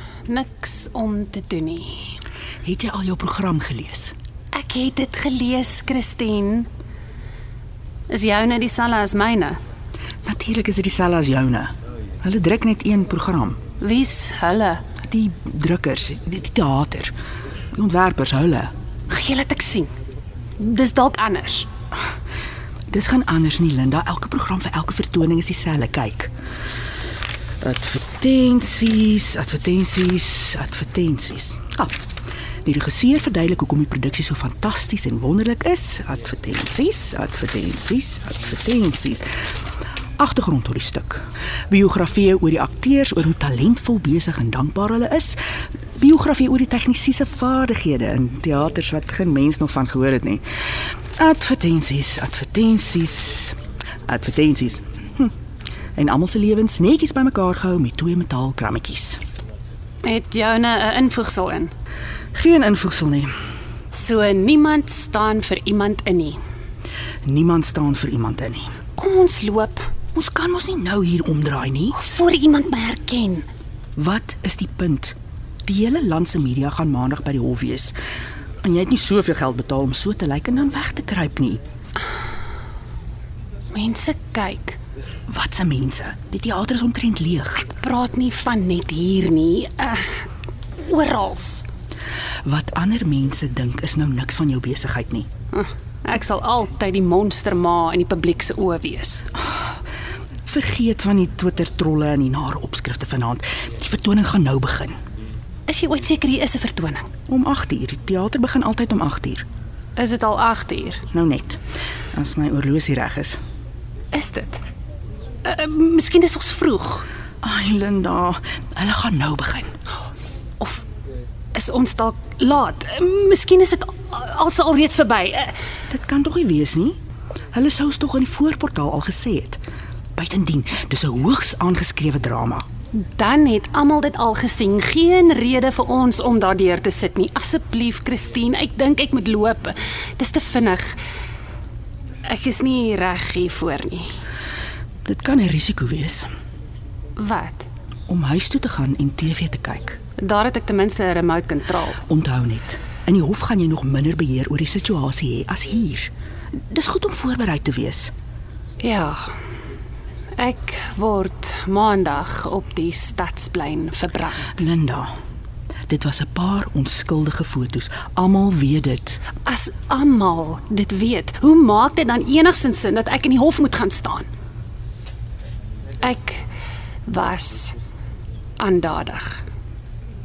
niks om te doen nie. Het jy al jou program gelees? Ek het dit gelees, Christine. Is joune dieselfde as myne? Natuurlik is dit dieselfde as joune. Hulle druk net een program. Wie's hulle? Die drukkers, die, die teater, die ontwerpers, hulle. Gee laat ek sien. Dis dalk anders. Dis gaan anders nie, Linda. Elke program vir elke vertoning is dieselfde. Kyk. Advertensies, advertensies, advertensies. Ah. Die regisseur verduidelik hoekom die produksie so fantasties en wonderlik is. Advertensies, advertensies, advertensies. Agtergrond tot die stuk. Biografieë oor die akteurs, oor hoe talentvol besig en dankbaar hulle is. Biografieë oor die tegnisië se vaardighede in teaters wat geen mens nog van gehoor het nie. Advertensies, advertensies, advertensies. Hm. En almal se lewens netjies bymekaar gehou met twee metaalkrammetjies. Het joune 'n invoegsel in? Geen invoegsel nie. So niemand staan vir iemand in nie. Niemand staan vir iemand in nie. Kom ons loop Ons kan mos nie nou hier omdraai nie. voor iemand my herken. Wat is die punt? Die hele land se media gaan maandag by die hof wees. En jy het nie soveel geld betaal om so te lyk en dan weg te kruip nie. Mense kyk. Wat se mense? Die teater is omtrent leeg. Praat nie van net hier nie. Uh, Oral. Wat ander mense dink is nou niks van jou besigheid nie. Uh, ek sal altyd die monsterma in die publiek se oë wees. Vergeet van die Twitter trolle en die nare opskrifte vanaand. Die vertoning gaan nou begin. Is jy ooit seker hier is 'n vertoning? Om 8uur. Die teater begin altyd om 8uur. Is dit al 8 uur? Nou net. As my oorlosie reg is. Is dit? Uh, uh, miskien is ons vroeg Ai Linda, hulle gaan nou begin. of is ons dalk laat. Uh, miskien is dit al- als alreeds verby. Uh, Dit kan tog nie wees nie. Hulle sou ons tog in die voorportaal al gesê het. Buitendien, dis 'n hoogs aangeskrewe drama. dan het almal dit al gesien. Geen rede vir ons om daardeur te sit nie. Asseblief, Christine, ek dink ek moet loop. Dis te vinnig. Ek is nie reg hiervoor nie. Dit kan 'n risiko wees Wat? om huis toe te gaan en TV te kyk. Daar het ek ten minste 'n remote control. Onthou net, in die hof gaan jy nog minder beheer oor die situasie hê as hier. Dis goed om voorberei te wees. Ja. Ek word maandag op die stadsplein verbrand. Linda, dit was 'n paar onskuldige fotos. Almal weet dit. As almal dit weet, hoe maak dit dan enigsins sin dat ek in die hof moet gaan staan? Ek was aandadig.